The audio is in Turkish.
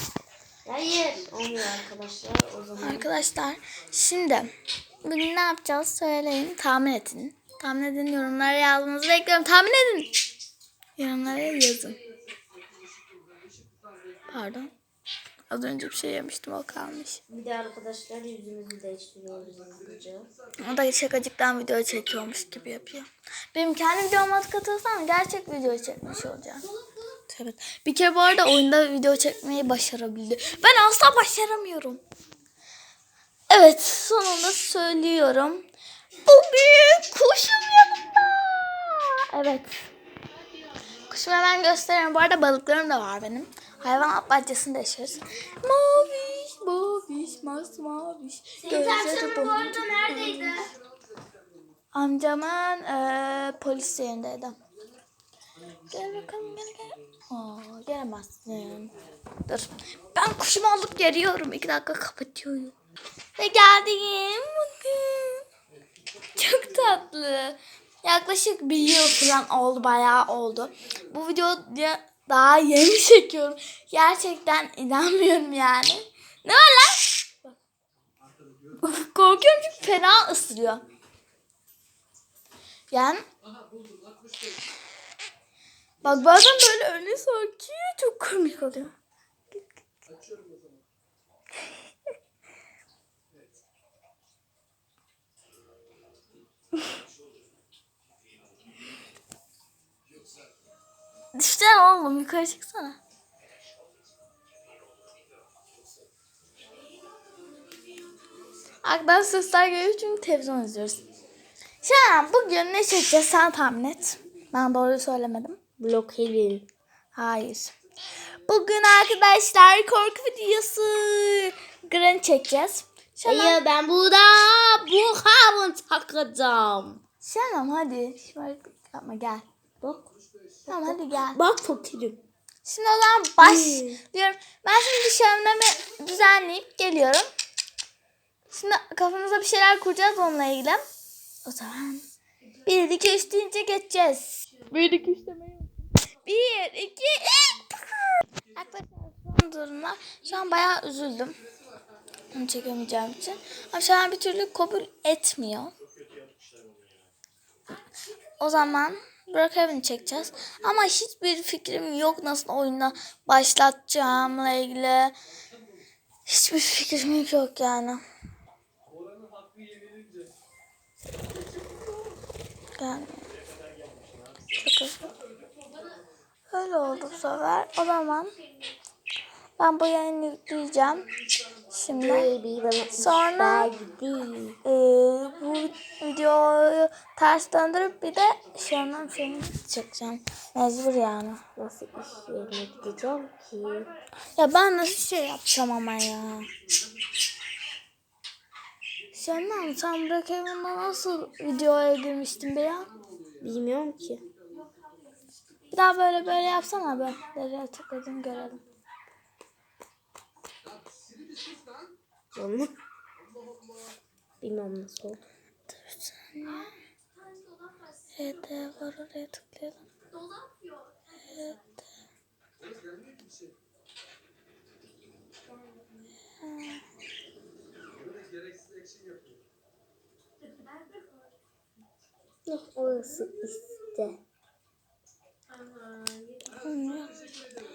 Hayır. Olmuyor arkadaşlar. O zaman Arkadaşlar şimdi bugün ne yapacağız söyleyin tahmin edin. Tahmin edin yorumlara yazmanızı bekliyorum. Tahmin edin. Yorumlara yazın. Pardon. Az önce bir şey yemiştim o kalmış. bir de arkadaşlar yüzümüzü değiştiriyoruz hızlıca. O da şakacıktan video çekiyormuş gibi yapıyor. Benim kendi videoma katılsam gerçek video çekmiş olacağım. Evet. Bir kere bu arada oyunda video çekmeyi başarabildi. Ben asla başaramıyorum. Evet sonunda söylüyorum. Bugün kuşum yanımda. Evet. Kuşumu hemen göstereyim. Bu arada balıklarım da var benim. Hayvanat bahçesinde yaşarız. Maviş, maviş, masmaviş. Gözleri boncuk. neredeydi? Amcamın eee polis yerindeydi. Gel bakalım gel gel. Aa, gelemezsin. Dur. Ben kuşumu alıp geliyorum. İki dakika kapatıyorum. Ve geldim. Bakın. Çok tatlı. Yaklaşık bir yıl falan oldu. Bayağı oldu. Bu videoya daha yeni çekiyorum. Gerçekten inanmıyorum yani. Ne var lan? Korkuyorum çünkü fena ısırıyor. Yani Bak bazen böyle öne sarkıyor çok komik oluyor. Düşsene oğlum yukarı çıksana. Arkadan sesler geliyor çünkü televizyon izliyoruz. Şimdi bugün ne çekeceğiz sen tahmin et. Ben doğru söylemedim. Block Heaven. Hayır. Bugün arkadaşlar korku videosu. Granny çekeceğiz. Şenam, Hayır ben burada bu havun takacağım. Şenam hadi. Şımarıklık yapma gel. Bak. Tamam hadi gel. Bak fakirim. Şimdi o zaman başlıyorum. Ben şimdi şöminemi düzenleyip geliyorum. Şimdi kafamıza bir şeyler kuracağız onunla ilgili. O zaman 1, 2, 3 deyince geçeceğiz. 1, 2, 3 demeyi 1, 2, 3. Arkadaşlar son durumlar. Şu an bayağı üzüldüm. Onu çekemeyeceğim için. Ama şu an bir türlü kabul etmiyor. O zaman Brookhaven'ı çekeceğiz. Ama hiçbir fikrim yok nasıl oyunda başlatacağımla ilgili. Hiçbir fikrim yok yani. Yani. Öyle oldu bu sefer. O zaman ben bu yayını yükleyeceğim. Şimdi Sonra- e, bu videoyu ters döndürüp bir de şundan filmi çekeceğim. Mecbur yani. Nasıl iş yerine gideceğim ki? Ya ben nasıl şey yapacağım ama ya. Şendan sen Brookhaven'da nasıl videoya girmiştin be ya? Bilmiyorum ki. Bir daha böyle böyle yapsana be. Nereye tıkladın görelim. Onu. Bilmem nasıl oldu. Dur saniye. Evet var oraya tıklayalım. Evet. Ne orası işte.